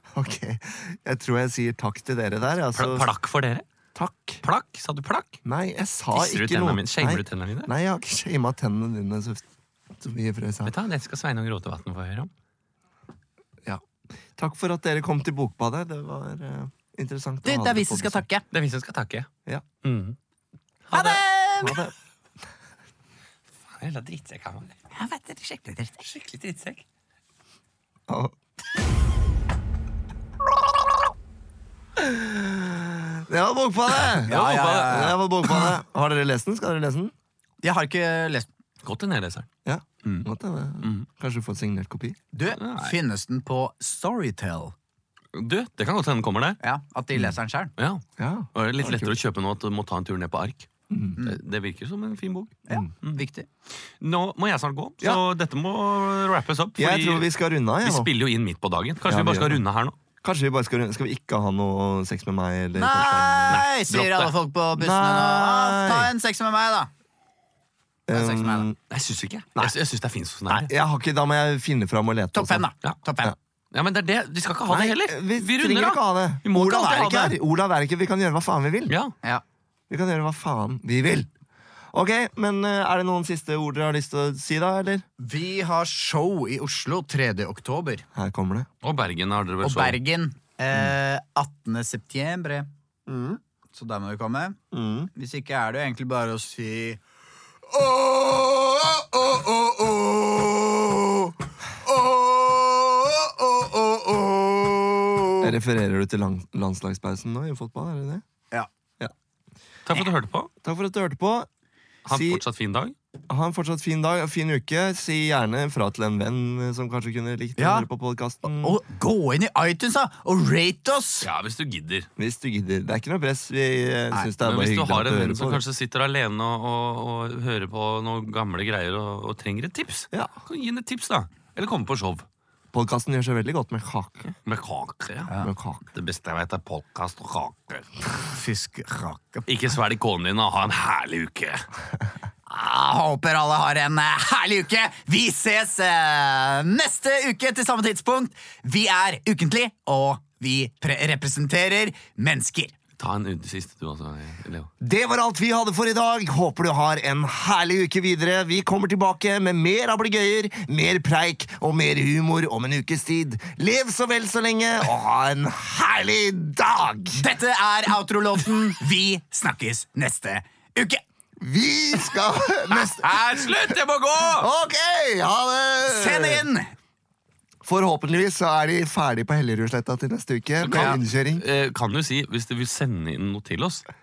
Ok, jeg tror jeg sier takk til dere der. Pla Altså, plakk for dere? Takk. Plakk? Sa du plakk? Nei, jeg sa Tisser du ikke tennene noe. mine? Shamer du Nei. tennene dine? Nei, jeg har ikke shama tennene dine. Så, så mye for det jeg sa. Vet du, hva, Dette skal Sveinung Rotevatn få høre om. Ja. Takk for at dere kom til Bokbadet. Det var eh, interessant. å Du, ha det er dere vi på som skal besøk. takke. Det er vi som skal takke. Ja. Mm. Ha det! Ha det. Jævla drittsekk han var. Jeg vet det, skikkelig dritt. Skikkelig drittsekk. Ha det. Det var Bokbadet! Det Ja, var ja, ja, ja. Bokbadet. Det var Bokbadet. Har dere lest den? Skal dere lese den? Jeg har ikke lest Godt til nedleseren. Ja. Godt, det. Kanskje få en signert kopi? Du, finnes den på Storytel? Du, det kan godt hende den kommer der. Ja, at de leser den sjøl. Ja. Ja. Og det er litt lettere å kjøpe nå at du må ta en tur ned på ark. Mm. Det, det virker som en fin bok. Mm. Ja, viktig. Nå må jeg snart gå, så Ja. dette må wrappes opp. Jeg tror vi vi, skal runde av. jeg, nå. spiller jo inn midt på dagen. Kanskje Ja, vi bare vi skal gjør det. runde her nå? Kanskje vi bare skal runde Skal vi ikke ha noe sex med meg? Eller Nei, dropp sier det. alle folk på bussene nå. Ah, Nei. Ta en sex med meg, da. Ta en sex med meg, da. Jeg syns ikke. Jeg, sy- jeg syns det er fint sånn her. Um, Jeg har ikke, da må jeg finne fram og lete. Topp fem, da. Ja. Topp fem. Ja, men det er det. Vi skal ikke ha det heller. Vi, Vi trenger runder ikke av. ha det. Vi må ikke Olav alltid er ha ikke her. det. Olav er ikke Vi kan gjøre hva faen vi vil. Ja. Ja. Vi kan gjøre hva faen vi vil. Ok, men eh, Er det noen siste ord dere har lyst til å si, da? eller? Vi har show i Oslo 3. oktober. Her kommer det. Og Bergen har dere vel Og så. Bergen. Eh, 18. september. Mm. Så der må du komme. Mm. Hvis ikke er det jo egentlig bare å si Åh, åh, åh, åh, åh, åh, åh, Refererer du til lang- landslagspausen nå i fotball? er det det? Takk for at du hørte på. Takk for at du hørte på. Ha Si- en fortsatt fin dag. Ha en fortsatt fin dag og fin uke. Si gjerne fra til en venn eh, som kanskje kunne likt å Ja. høre på podkasten. Og gå inn i iTunes da, og rate oss! Ja, hvis du gidder. Hvis du gidder. Det er ikke noe press. Vi eh, Nei, synes det er Men bare hvis du hyggelig har at en du venn hører som på. kanskje sitter alene og, og, og hører på noen gamle greier og, og trenger et tips, Ja. kan du gi henne et tips, da. Eller komme på show. Podkasten gjør seg veldig godt med kake. Med kake. Med kake. Det beste jeg vet, er podkast og kake. Fisk rakke. Ikke svelg kona din, og ha en herlig uke. Ah, håper alle har en eh, herlig uke. Vi ses eh, neste uke til samme tidspunkt. Vi er ukentlig, og vi pre representerer mennesker. Ta en runde siste, du også, Leo. Det var alt vi hadde for i dag. Håper du har en herlig uke videre. Vi kommer tilbake med mer ablegøyer, mer preik og mer humor om en ukes tid. Lev så vel så lenge, og ha en herlig dag! Dette er outro-låten. Vi snakkes neste uke. Vi skal neste Er slutt! Jeg må gå! Ok, ha det! Send inn! Forhåpentligvis så er de ferdig på Hellerudsletta til neste uke med kan- innkjøring. Eh, kan du si, Hvis du vil sende inn noe til oss,